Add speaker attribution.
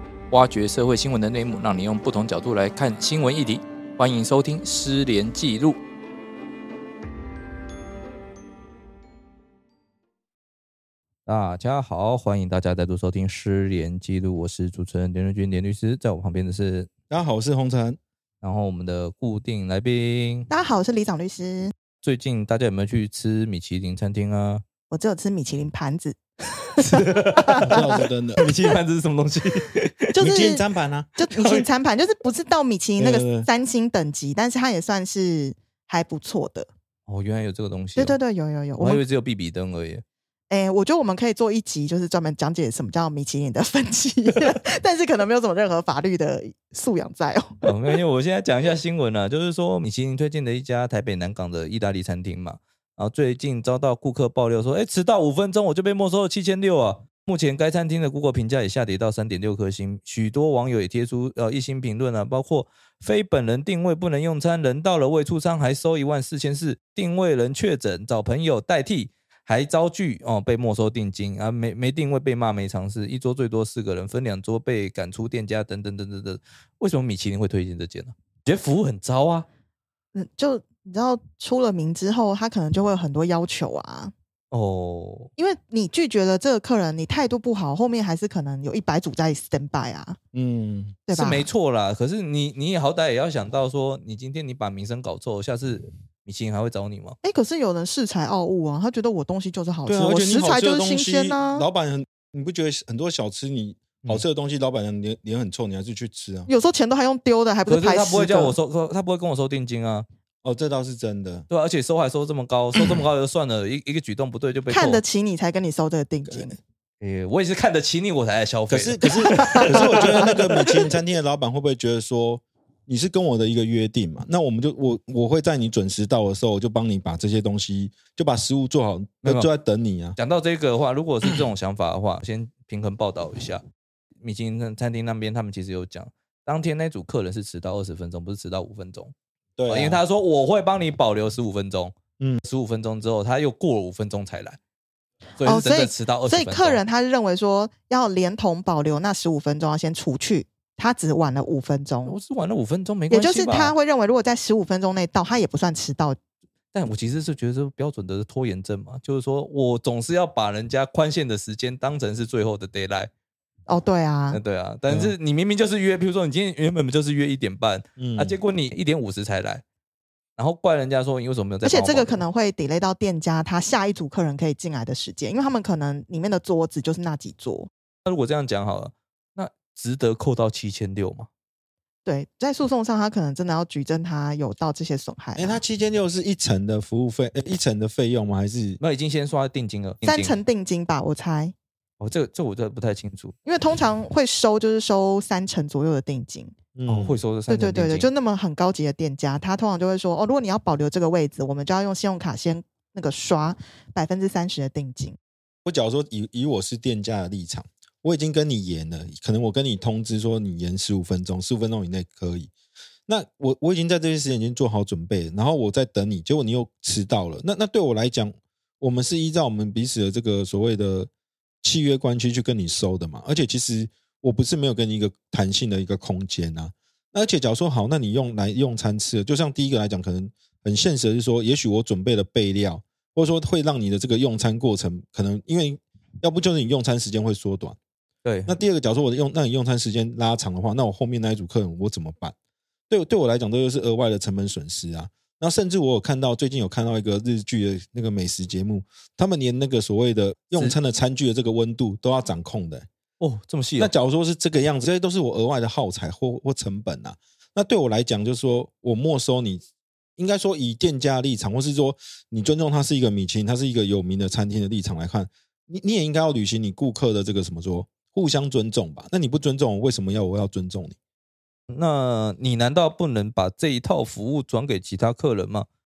Speaker 1: 挖掘社会新闻的内幕，让你用不同角度来看新闻议题。欢迎收听《失联记录》。大家好，欢迎大家再度收听《失联记录》，我是主持人连瑞君，连律师，在我旁边的是，
Speaker 2: 大家好，我是洪晨。
Speaker 1: 然后我们的固定来宾。
Speaker 3: 大家好，我是李长律师。
Speaker 1: 最近大家有没有去吃米其林餐厅 啊？
Speaker 3: 我只有吃米其林盘子，
Speaker 2: 我是真的，
Speaker 1: 米其林盘子是什么东西？
Speaker 3: 就
Speaker 2: 你今天
Speaker 3: 是
Speaker 2: 粘盘啊？
Speaker 3: 就米其林餐盘，就是不是到米其林那
Speaker 2: 对对对
Speaker 3: 个三星等级，但是它也算是还不错的。
Speaker 1: 哦，原来有这个东西、
Speaker 3: 对对，对，有有有，
Speaker 1: 我
Speaker 3: 我
Speaker 1: 还以
Speaker 3: 们
Speaker 1: 为只有比比登而已。
Speaker 3: 哎，我觉得我们可以做一集，就是专门讲解什么叫米其林的分级， 但是可能没有什么任何法律的素养在哦。
Speaker 1: 哦，没有，因为我现在讲一下新闻啊，就是说米其林推荐的一家台北南港的意大利餐厅嘛，然后最近遭到顾客爆料说，哎，迟到五分钟我就被没收了七千六啊。目前该餐厅的 Google 评价也下跌到三点六颗星，许多网友也贴出呃一星评论啊，包括非本人定位不能用餐，人到了未出餐还收一万四千四，定位人确诊找朋友代替，还遭拒哦被没收定金啊，没没定位被骂没尝试，一桌最多四个人，分两桌被赶出店家等等等等等。为什么米其林会推荐这间呢、觉得服务很糟啊。
Speaker 3: 嗯，就你知道出了名之后，他可能就会有很多要求啊，
Speaker 1: 哦，
Speaker 3: 因为你拒绝了这个客人，你态度不好，后面还是可能有一百组在 stand by 啊，
Speaker 2: 嗯，
Speaker 3: 对
Speaker 1: 是
Speaker 3: 吧？
Speaker 1: 没错啦。可是你你也好歹也要想到说，你今天你把名声搞臭，下次米其林还会找你吗？
Speaker 3: 哎、可是有人恃才傲物啊，他觉得我东西就是好吃，
Speaker 2: 对啊，而
Speaker 3: 我
Speaker 2: 且你
Speaker 3: 食
Speaker 2: 好
Speaker 3: 材
Speaker 2: 吃
Speaker 3: 就
Speaker 2: 的
Speaker 3: 是
Speaker 2: 东
Speaker 3: 新
Speaker 2: 西
Speaker 3: 鲜，啊呐、
Speaker 2: 老板很，你不觉得很多小吃你
Speaker 1: 嗯
Speaker 2: 好吃的东西，老板娘脸脸很臭，你还是去吃啊？
Speaker 3: 有时候钱都还用丢的，还不
Speaker 1: 可是
Speaker 3: 拍
Speaker 1: 他不会
Speaker 3: 10
Speaker 1: 叫我
Speaker 3: 个
Speaker 1: 收，收他不会跟我收定金啊，
Speaker 2: 哦，这倒是真的。
Speaker 1: 对啊而且收还收这么高，收这么高就算了，一一个举动不对就被
Speaker 3: 看得
Speaker 1: 起。
Speaker 3: 起你才跟你收这个定金。
Speaker 1: 诶我也是看得起你，我才来消费
Speaker 2: 可
Speaker 1: 的。
Speaker 2: 是可是可是，我觉得那个米其林餐厅的老板会不会觉得说？你是跟我的一个约定嘛？那我们就我我会在你准时到的时候，我就帮你把这些东西，就把食物做好，
Speaker 1: 没有
Speaker 2: 就在等你啊。
Speaker 1: 讲到这个的话，如果是这种想法的话，先平衡报道一下。米其林餐餐厅那边他们其实有讲，当天那组客人是迟到二十分钟，不是迟到五分钟。
Speaker 2: 对啊，
Speaker 1: 哦因为他说我会帮你保留十五分钟，嗯
Speaker 2: 嗯，
Speaker 1: 十五分钟之后他又过了五分钟才来，所以
Speaker 3: 哦
Speaker 1: 是真
Speaker 3: 所
Speaker 1: 的
Speaker 3: 以
Speaker 1: 迟到二十
Speaker 3: 所以
Speaker 1: 分钟。
Speaker 3: 客人他是认为说要连同保留那十五分钟要先除去，他只晚了五分钟
Speaker 1: 我，只晚了五分钟哦没
Speaker 3: 也
Speaker 1: 关系
Speaker 3: 就是
Speaker 1: 吧
Speaker 3: 他，会认为如果在十五分钟内到，他也不算迟到。
Speaker 1: 但我其实是觉得这是标准的拖延症嘛，就是说我总是要把人家宽限的时间当成是最后的 d a y l i g h t
Speaker 3: 哦，对啊
Speaker 1: 那，对啊，但是你明明就是约，比如说你今天原本就是约一点半，
Speaker 2: 嗯
Speaker 1: 啊，结果你一点五十才来，然后怪人家说你为什么没有在
Speaker 3: 而
Speaker 1: 帮
Speaker 3: 且
Speaker 1: 我保留？
Speaker 3: 这个可能会 delay 到店家他下一组客人可以进来的时间，因为他们可能里面的桌子就是那几桌。
Speaker 1: 那如果这样讲好了，那值得扣到七千六吗？
Speaker 3: 对，在诉讼上，他可能真的要举证他有到这些损害啊、
Speaker 2: 哎、他七千六是一层的服务费，呃一层的费用吗？还是
Speaker 1: 那已经先刷定金了，定
Speaker 3: 三
Speaker 1: 金
Speaker 3: 成定金吧，我猜，
Speaker 1: 哦，这个这我这不太清楚。
Speaker 3: 因为通常会收就是收三成左右的定金。
Speaker 1: 哦，会收这
Speaker 3: 对
Speaker 1: 三
Speaker 3: 对
Speaker 1: 成定
Speaker 3: 对
Speaker 1: 金
Speaker 3: 对，就那么很高级的店家，他通常就会说哦，如果你要保留这个位置，我们就要用信用卡先那个刷百分之三十的定金。
Speaker 2: 我假如说以以我是店家的立场，我已经跟你延了，可能我跟你通知说你延十五分钟，十五分钟以内可以。那我我已经在这些时间已经做好准备了，然后我在等你，结果你又迟到了。那那对我来讲，我们是依照我们彼此的这个所谓的契约关系去跟你收的嘛。而且其实我不是没有给你一个弹性的一个空间啊。那而且假如说好，那你用来用餐吃的，就像第一个来讲，可能很现实的是说，也许我准备了备料，或者说会让你的这个用餐过程可能因为要不就是你用餐时间会缩短，
Speaker 1: 对，
Speaker 2: 那第二个，假如说我的用让你用餐时间拉长的话，那我后面那一组客人我怎么办？对我对我来讲，这就是额外的成本损失啊。那甚至我有看到最近有看到一个日剧的那个美食节目，他们连那个所谓的用餐的餐具的这个温度都要掌控的欸、
Speaker 1: 哦这么细哦、
Speaker 2: 那假如说是这个样子，这些都是我额外的耗材或或成本啊。那对我来讲，就是说我没收你，应该说以店家的立场，或是说你尊重它是一个米其林，它是一个有名的餐厅的立场来看，你你也应该要履行你顾客的这个什么说互相尊重吧。那你不尊重我，为什么要我要尊重你？
Speaker 1: 那你难道不能把这一套服务转给其他客人吗？